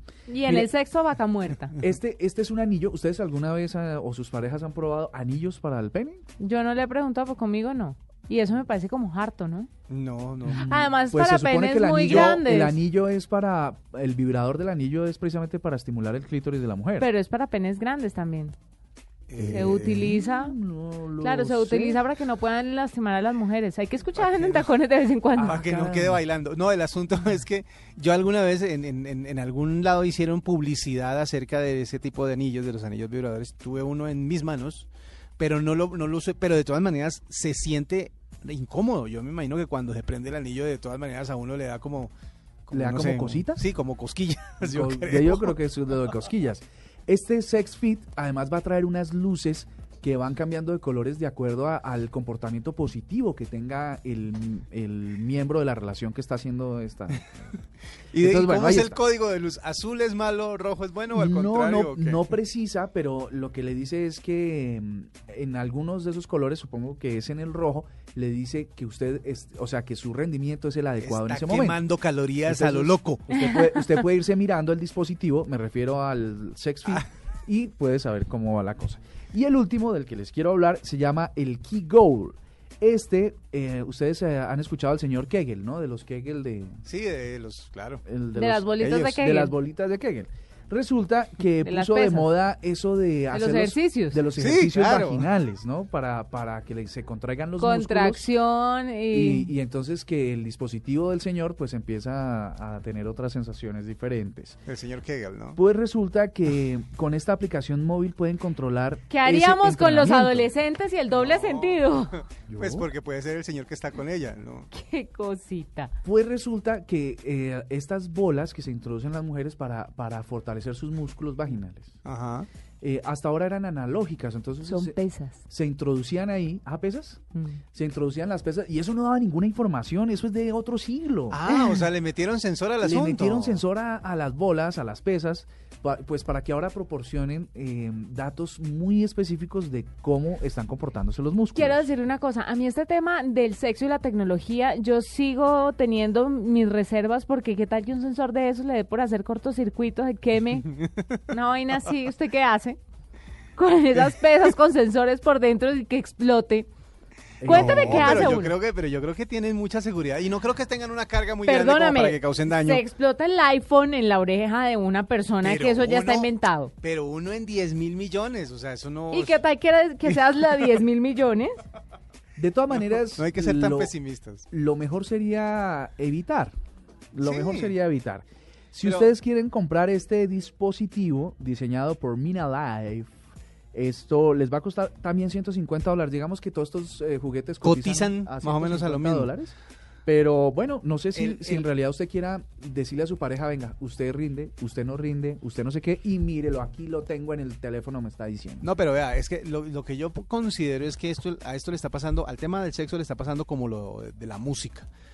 Y en Mire- el sexo, vaca muerta. Este, este es un anillo. ¿Ustedes alguna vez ah, o sus parejas han probado anillos para el pene? Yo no le he preguntado, pues conmigo no. Y eso me parece como harto, ¿no? No, no. Además, Pues se para supone penes que el muy anillo, grandes. el anillo es para, el vibrador del anillo es precisamente para estimular el clítoris de la mujer. Pero es para penes grandes también. Eh, Se utiliza. No lo Claro, se sé. utiliza para que no puedan lastimar a las mujeres. Hay que escuchar en tacones de vez en cuando. Ah, Para que no caramba. quede bailando. No, el asunto es que yo alguna vez en, en- en- en algún lado hicieron publicidad acerca de ese tipo de anillos, de los anillos vibradores. Tuve uno en mis manos, pero no lo, no lo usé. Pero de todas maneras se siente incómodo. Yo me imagino que cuando se prende el anillo, de todas maneras a uno le da como... ¿Le da como cositas? Sí, como cosquillas. Pues yo Cos- creo. Pues, yo creo que es de lo de cosquillas. Este Sex Fit además va a traer unas luces que van cambiando de colores de acuerdo a- al comportamiento positivo que tenga el, el miembro de la relación que está haciendo esta. ¿Y de- Entonces, bueno, ¿y cómo ahí es el está. código de luz? ¿Azul es malo, rojo es bueno o al no, contrario? no, o qué? no precisa, pero lo que le dice es que mm, en algunos de esos colores, supongo que es en el rojo, le dice que usted, es- o sea, que su rendimiento es el adecuado Está en ese quemando momento. calorías a lo Entonces, loco. Usted puede, usted puede irse mirando el dispositivo, me refiero al sex Ah. fit, y puede saber cómo va la cosa. Y el último del que les quiero hablar se llama el Key Goal. Este, eh, ustedes eh, han escuchado al señor Kegel, ¿no? De los Kegel de... Sí, de los, claro. el De las bolitas de ellos, Kegel. de las bolitas de Kegel. Resulta que De las puso de pesas. moda eso de hacer los- ejercicios. De los Sí, ejercicios claro. vaginales, ¿no? Para, para que le- se contraigan los músculos. Contracción Y, y, y entonces que el dispositivo del señor pues empieza a, a tener otras sensaciones diferentes. El señor Kegel, ¿no? Pues resulta que con esta aplicación móvil pueden controlar... ese ¿Qué haríamos con los entrenamiento. adolescentes y el doble No. sentido? Pues Yo- porque puede ser el señor que está con ella, ¿no? Qué cosita. Pues resulta que eh, estas bolas que se introducen las mujeres para, para fortalecer sus músculos vaginales, Ajá. eh, hasta ahora eran analógicas, entonces Son se, pesas. se introducían ahí... ¿Ah, pesas? Mm. Se introducían las pesas y eso no daba ninguna información, eso es de otro siglo. Ah, o sea, le metieron sensor al Oh. le asunto. metieron sensor a, a las bolas, a las pesas, pa- pues para que ahora proporcionen eh, datos muy específicos de cómo están comportándose los músculos. Quiero decir una cosa, a mí este tema del sexo y la tecnología, yo sigo teniendo mis reservas porque qué tal que un sensor de esos le dé por hacer cortocircuitos, se queme, una vaina así, ¿usted qué hace? Con esas pesas con sensores por dentro y que explote. Eh, Cuéntame No, qué hace pero yo uno. creo que, pero yo creo que tienen mucha seguridad y no creo que tengan una carga muy grande como Perdóname, para que causen daño. se explota el iPhone en la oreja de una persona Pero que eso ya está uno- inventado. Pero uno en 10 mil millones, o sea, eso no. ¿Y qué tal que, eres- que seas la 10 mil millones? De todas maneras, No hay que ser tan lo, pesimistas. lo mejor sería evitar. Lo Sí. mejor sería evitar. Si Pero- ustedes quieren comprar este dispositivo diseñado por Minalife, esto les va a costar también 150 dólares. Digamos que todos estos eh, juguetes cotizan, Cotizan más o menos a 150 lo mismo. dólares. Pero bueno, no sé si, El- si en el- realidad usted quiera decirle a su pareja, venga, usted rinde, usted no rinde, usted no sé qué, y mírelo, aquí lo tengo en el teléfono, me está diciendo. No, pero vea, es que lo, lo que yo po- considero es que esto, a esto le está pasando, al tema del sexo le está pasando como lo de, de la música.